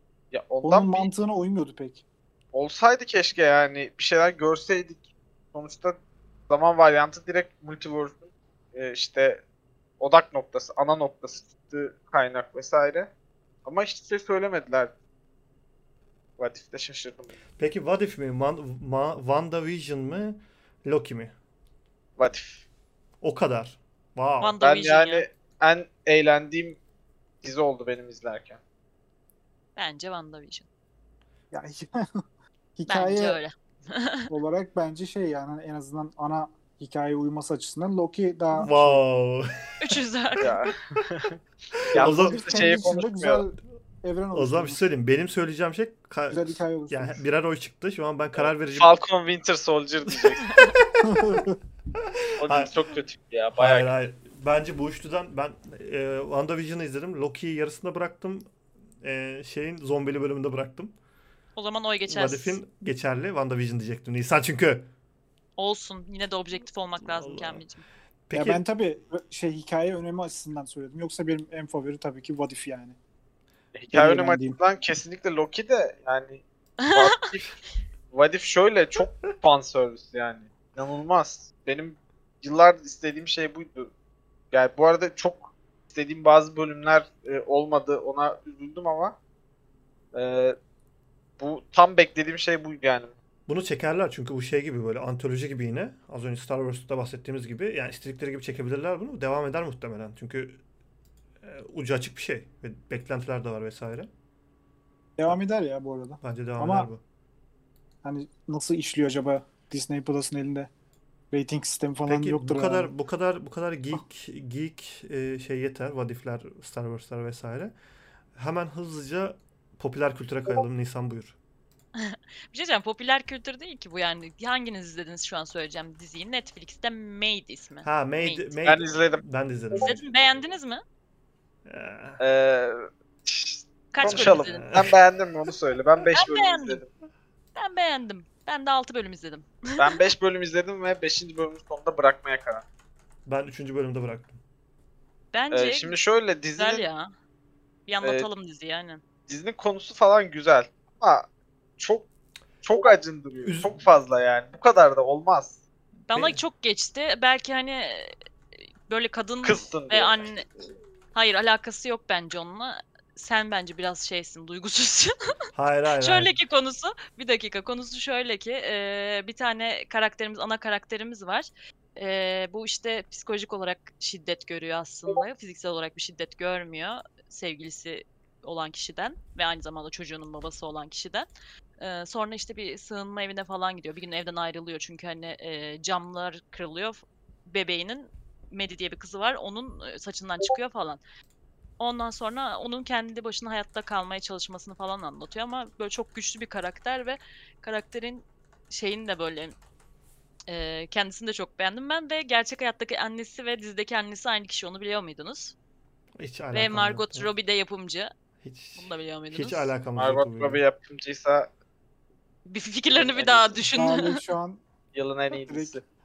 Ya Onun ondan bir- mantığına uymuyordu pek. olsaydı keşke yani bir şeyler görseydik. Sonuçta zaman varyantı direkt multiverse'ün e, işte odak noktası, ana noktası çıktığı kaynak vesaire. Ama hiçbir şey söylemediler. What if'te şaşırdım. Peki What If mi? Man- Ma- WandaVision mı? Loki mi? What if? O kadar. Wow. Ben WandaVision yani ya. en eğlendiğim dizi oldu benim izlerken. Bence WandaVision. Yani Bence hikaye öyle. olarak bence şey yani en hani azından ana hikaye uyuması açısından Loki daha Wow. Üç yüzler. Ya. ya O zaman- biz Kendi de şey içinde konuşmuyor. güzel evren olur. O zaman bir şey söyleyeyim. Benim söyleyeceğim şey ka- güzel hikaye olur. yani birer oy çıktı. Şu an ben karar verici Falcon Winter Soldier diyeceksin. O dizi Hayır. çok kötü ya. Bayağı Hayır hayır. Bence bu üçlüden ben e, WandaVision'ı izledim. Loki'yi yarısında bıraktım. E, şeyin zombili bölümünde bıraktım. O zaman oy geçersin. Vadif'in geçerli WandaVision diyecektim. Nisan çünkü. Olsun. Yine de objektif olmak lazım Allah. Kamil'cim. Peki Ya ben tabii şey hikaye önemi açısından söyledim. Yoksa benim en favori tabii ki What If yani. Hikaye Geliyor önüm ben diyeyim. açısından kesinlikle Loki de yani Vadif, Vadif şöyle çok fan service yani. İnanılmaz. Benim yıllar istediğim şey buydu. Yani bu arada çok istediğim bazı bölümler e, olmadı. Ona üzüldüm ama e, bu tam beklediğim şey buydu yani. bunu çekerler çünkü bu şey gibi böyle antoloji gibi yine. Az önce Star Wars'ta bahsettiğimiz gibi yani istedikleri gibi çekebilirler bunu. Devam eder muhtemelen. Çünkü e, ucu açık bir şey ve beklentiler de var vesaire. Devam eder ya bu arada. Bence devam Ama- eder bu. Hani nasıl işliyor acaba Disney Plus'ın elinde? Rating sistemi falan Peki yoktur. Ah. bu kadar herhalde. bu kadar bu kadar geek geek e, şey yeter. Vadifler, Star Wars'lar vesaire. Hemen hızlıca popüler kültüre kayalım. Nisan buyur. Bir şey diyeceğim. Popüler kültür değil ki bu yani. Hanginiz izlediniz şu an söyleyeceğim diziyi. Netflix'te Made ismi. Ha Made, Made. Made- Ben izledim. ben de izledim. İzledin, beğendiniz mi? Ee, E, Kaç bölüm konuşalım. izledin? izledin? Sen beğendin mi onu söyle. Ben 5 Ben bölüm beğendim. izledim. Ben beğendim. Ben de 6 bölüm izledim. Ben 5 bölüm izledim ve 5. bölümün sonunda bırakmaya karar. verdim. Ben 3. bölümde bıraktım. E, Bence şimdi Ee, şöyle güzel dizinin ya. Bir anlatalım diziyi aynen. dizinin konusu falan güzel ama çok çok acındırıyor. Üz- Çok fazla yani. Bu kadar da olmaz. Bana Be- çok geçti. Belki hani e, böyle kadın Kızsın diye. ve anne... Hayır alakası yok bence onunla. Sen bence biraz şeysin, duygusuzsun. Hayır hayır. Şöyle hayır. ki konusu, bir dakika konusu şöyle ki e, bir tane karakterimiz, ana karakterimiz var. E, bu işte psikolojik olarak şiddet görüyor aslında. Fiziksel olarak bir şiddet görmüyor sevgilisi olan kişiden ve aynı zamanda çocuğunun babası olan kişiden. E, sonra işte bir sığınma evine falan gidiyor. Bir gün evden ayrılıyor çünkü hani e, camlar kırılıyor. Bebeğinin Medi diye bir kızı var. Onun e, saçından çıkıyor falan. Ondan sonra onun kendi başına hayatta kalmaya çalışmasını falan anlatıyor ama böyle çok güçlü bir karakter ve karakterin şeyini de böyle e, kendisini de çok beğendim ben ve gerçek hayattaki annesi ve dizideki annesi aynı kişi onu biliyor muydunuz? Hiç alakam ve yok Margot ya. Robbie de yapımcı. Hiç, Bunu da biliyor muydunuz? hiç alakamız yok. bu Margot bölümle. Robbie yapımcıysa Bir fikirlerini bir daha düşün. Hala şu an yılın en iyi Direkt. dizisi.